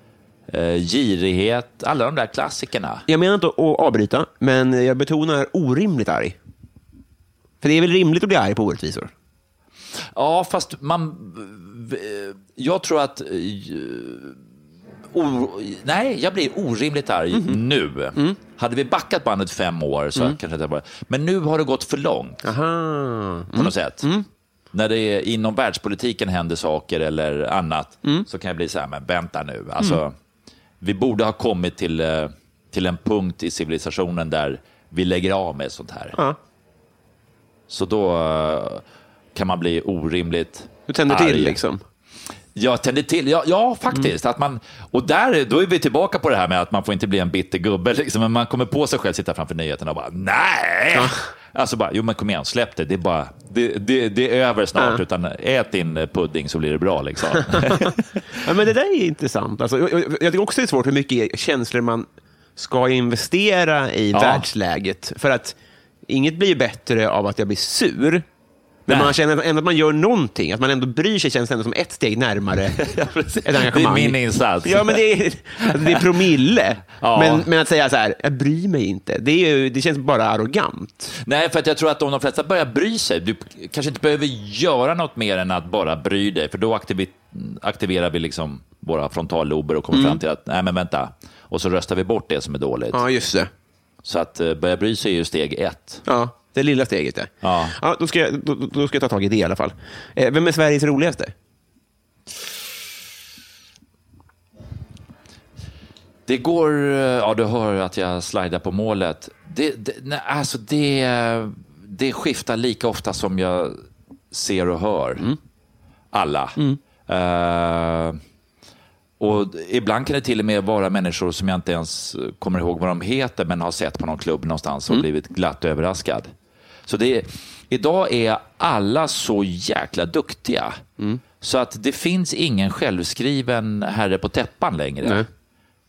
eh, girighet, alla de där klassikerna. Jag menar inte att avbryta, men jag betonar orimligt arg. För det är väl rimligt att bli arg på orättvisor? Ja, fast man... eh, Jag tror att... eh, O, nej, jag blir orimligt arg nu. Hade vi backat bandet fem år så kanske det var... Men nu har det gått för långt. på något sätt. När det är inom världspolitiken händer saker eller annat så kan jag bli så här, men vänta nu. Alltså, Vi borde ha kommit till, eh, till en punkt i civilisationen där vi lägger av med sånt här. Så då eh, kan man bli orimligt Du tänder arg. till liksom. Jag tände till, ja, Mm. ja faktiskt. Att man, och där, då är vi tillbaka på det här med att man får inte bli en bitter gubbe. Liksom, men man kommer på sig själv, sitta framför nyheterna och bara nej. Alltså bara, jo men kom igen, släpp det. Det är, bara, det, det, det är över snart. Ja. Utan ät din eh, pudding så blir det bra. Liksom. Ja, men det där är intressant. Alltså, jag, jag jag tycker också det är svårt hur mycket känslor man ska investera i Ja. världsläget. För att inget blir ju bättre av att jag blir sur. Men Nej. man känner att- ändå att man gör någonting, att man ändå bryr sig känns ändå som ett steg närmare precis. ett engagemang. Det är min insats. Ja, men det är, alltså, det är promille. Ja. Men, men att säga så här, jag bryr mig inte, det, är ju, det känns bara arrogant. Nej, för att jag tror att om de flesta börjar bry sig, du kanske inte behöver göra något mer än att bara bry dig, för då aktivi- aktiverar vi liksom våra frontallober och Mm. kommer fram till att, nej men vänta, och så röstar vi bort det som är dåligt. Ja, just det. Så att eh, börja bry sig är ju steg ett. Ja, det lilla steget. Ja. Ja. Ja, då, ska jag, då, då ska jag ta tag i det i alla fall. Eh, vem är Sveriges roligaste? Det går, eh, ja du hör att jag slidar på målet. Det, det, nej, alltså det, det skiftar lika ofta som jag ser och hör alla. Eh, och ibland kan det till och med vara människor som jag inte ens kommer ihåg vad de heter men har sett på någon klubb någonstans och blivit glatt överraskad. Så det är, idag är alla så jäkla duktiga. Så att det finns ingen självskriven herre på täppan längre.